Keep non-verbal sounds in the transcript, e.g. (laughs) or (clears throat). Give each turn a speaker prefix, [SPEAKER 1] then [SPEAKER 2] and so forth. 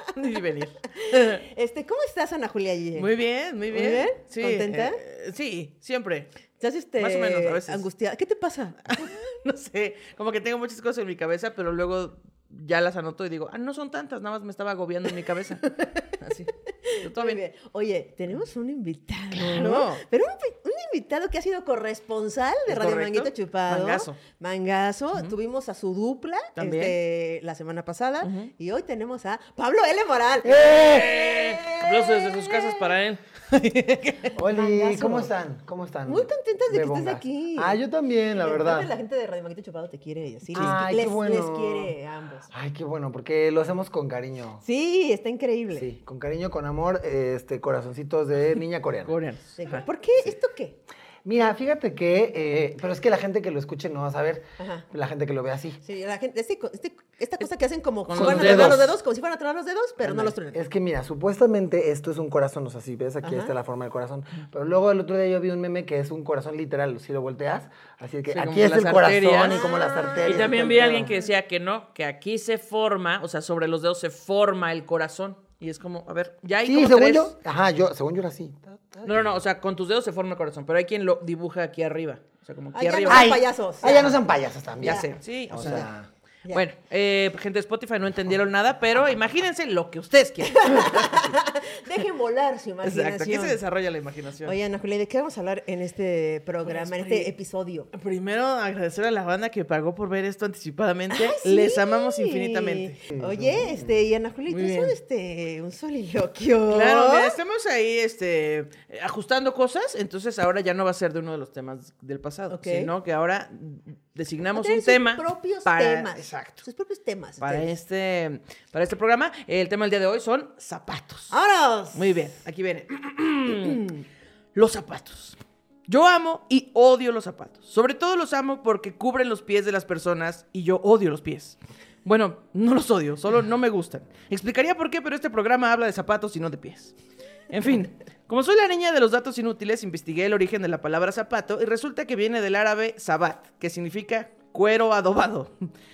[SPEAKER 1] Ni venir.
[SPEAKER 2] Este, ¿cómo estás, Ana Julia? Guille?
[SPEAKER 1] Muy bien, muy
[SPEAKER 2] Muy
[SPEAKER 1] bien.
[SPEAKER 2] bien,
[SPEAKER 1] Sí,
[SPEAKER 2] ¿contenta?
[SPEAKER 1] eh, sí, siempre. (laughs)
[SPEAKER 2] ¿Estás este,
[SPEAKER 1] Más o menos, a veces.
[SPEAKER 2] angustiada? ¿Qué te pasa?
[SPEAKER 1] No sé, como que tengo muchas cosas en mi cabeza, pero luego ya las anoto y digo, ah, no son tantas, nada más me estaba agobiando en mi
[SPEAKER 2] (laughs)
[SPEAKER 1] cabeza. Así. Yo todo
[SPEAKER 2] Muy
[SPEAKER 1] bien.
[SPEAKER 2] bien. Oye, tenemos un invitado,
[SPEAKER 1] Claro.
[SPEAKER 2] pero un, pi- un invitado que ha sido corresponsal de
[SPEAKER 1] Es
[SPEAKER 2] Radio
[SPEAKER 1] correcto.
[SPEAKER 2] Manguito Chupado.
[SPEAKER 1] Mangazo.
[SPEAKER 2] Mangazo. Tuvimos a su dupla
[SPEAKER 1] También.
[SPEAKER 2] este, la semana pasada
[SPEAKER 1] Ujú.
[SPEAKER 2] y hoy tenemos a Pablo L. Moral.
[SPEAKER 1] Eh, Aplausos desde sus casas para él.
[SPEAKER 3] Hola,
[SPEAKER 2] Mangazo.
[SPEAKER 3] ¿cómo están? ¿ómo están?
[SPEAKER 2] Muy contentas de que estés
[SPEAKER 3] Bebongas.
[SPEAKER 2] aquí.
[SPEAKER 3] Ah, yo también, la
[SPEAKER 2] Creo que La
[SPEAKER 3] verdad.
[SPEAKER 2] gente de Radio Manguito Chupado te quiere y así.
[SPEAKER 3] Ay,
[SPEAKER 2] les,
[SPEAKER 3] qué bueno.
[SPEAKER 2] les quiere a ambos.
[SPEAKER 3] Ay, qué bueno, porque lo hacemos con cariño.
[SPEAKER 2] Sí, está increíble.
[SPEAKER 3] Sí, con cariño, con amor, este, corazoncitos de niña coreana.
[SPEAKER 1] Coreanos.
[SPEAKER 2] Sí.
[SPEAKER 1] Ajá.
[SPEAKER 2] ¿Por qué? ¿Esto qué?
[SPEAKER 3] Mira, fíjate que, eh, pero es que la gente que lo escuche no va a saber,
[SPEAKER 2] Ajá.
[SPEAKER 3] la gente que lo ve así.
[SPEAKER 2] Sí, la gente, este co- este- esta cosa que hacen como
[SPEAKER 1] Con
[SPEAKER 2] si
[SPEAKER 1] los
[SPEAKER 2] van a tronar los
[SPEAKER 3] dedos.
[SPEAKER 2] dedos, como si fueran a tronar los dedos, pero no los truenan.
[SPEAKER 3] Es que mira, supuestamente esto es un corazón, o sea, si ves aquí
[SPEAKER 2] Ajá.
[SPEAKER 3] está la forma del corazón, pero luego el otro día yo vi un meme que es un corazón literal, si lo volteas, así que
[SPEAKER 1] Sí, como
[SPEAKER 3] aquí es
[SPEAKER 1] las
[SPEAKER 3] el corazón
[SPEAKER 1] arterias.
[SPEAKER 3] y como las
[SPEAKER 2] Ah.
[SPEAKER 3] arterias.
[SPEAKER 1] Y también
[SPEAKER 3] todo
[SPEAKER 1] vi
[SPEAKER 3] el
[SPEAKER 1] a alguien
[SPEAKER 3] pedo.
[SPEAKER 1] que decía que no, que aquí se forma, o sea, sobre los dedos se forma el corazón. Y es como, a ver, ya hay
[SPEAKER 3] Sí,
[SPEAKER 1] como
[SPEAKER 3] según
[SPEAKER 1] tres.
[SPEAKER 3] yo, ajá, yo, según yo era así.
[SPEAKER 1] No, no, no, o sea, con tus dedos se forma el corazón, pero hay quien lo dibuja aquí arriba. O sea, como aquí
[SPEAKER 2] Ay, ya
[SPEAKER 1] arriba.
[SPEAKER 2] no. Ay, payasos.
[SPEAKER 3] Ah, ya no sean payasos también.
[SPEAKER 1] Ya sé, sí, o
[SPEAKER 3] O
[SPEAKER 1] sea,
[SPEAKER 3] sea,
[SPEAKER 2] Ya.
[SPEAKER 1] Bueno, eh, gente de Spotify no entendieron nada, pero imagínense lo que ustedes quieran.
[SPEAKER 2] Dejen volar su (laughs) imaginación.
[SPEAKER 1] (laughs) Exacto, aquí se desarrolla la imaginación.
[SPEAKER 2] Oye, Ana Julia, ¿de qué vamos a hablar en este programa,
[SPEAKER 1] Pues,
[SPEAKER 2] en este
[SPEAKER 1] oye,
[SPEAKER 2] episodio?
[SPEAKER 1] Primero, agradecer a la banda que pagó por ver esto anticipadamente.
[SPEAKER 2] ¡Ay,
[SPEAKER 1] Les
[SPEAKER 2] sí!
[SPEAKER 1] amamos infinitamente.
[SPEAKER 2] Oye, este, y Ana Julia,
[SPEAKER 1] Muy
[SPEAKER 2] ¿tú
[SPEAKER 1] bien.
[SPEAKER 2] son este, un soliloquio?
[SPEAKER 1] Claro, mira, estamos ahí este, eh, ajustando cosas, entonces ahora ya no va a ser de uno de los temas del pasado,
[SPEAKER 2] Ok.
[SPEAKER 1] sino que ahora designamos
[SPEAKER 2] Tienen
[SPEAKER 1] un
[SPEAKER 2] sus
[SPEAKER 1] tema.
[SPEAKER 2] propios
[SPEAKER 1] para,
[SPEAKER 2] temas.
[SPEAKER 1] Exacto.
[SPEAKER 2] Sus propios temas.
[SPEAKER 1] Para
[SPEAKER 2] ustedes.
[SPEAKER 1] este, para este programa, el tema del día de hoy son zapatos.
[SPEAKER 2] Ah. ¡Vámonos!
[SPEAKER 1] Muy bien, aquí viene. (clears throat) los zapatos. Yo amo y odio los zapatos. Sobre todo los amo porque cubren los pies de las personas y yo odio los pies. Bueno, no los odio, solo no me gustan. Explicaría por qué, pero este programa habla de zapatos y no de pies. En fin, como soy la niña de los datos inútiles, investigué el origen de la palabra zapato y resulta que viene del árabe zabat, que significa cuero adobado.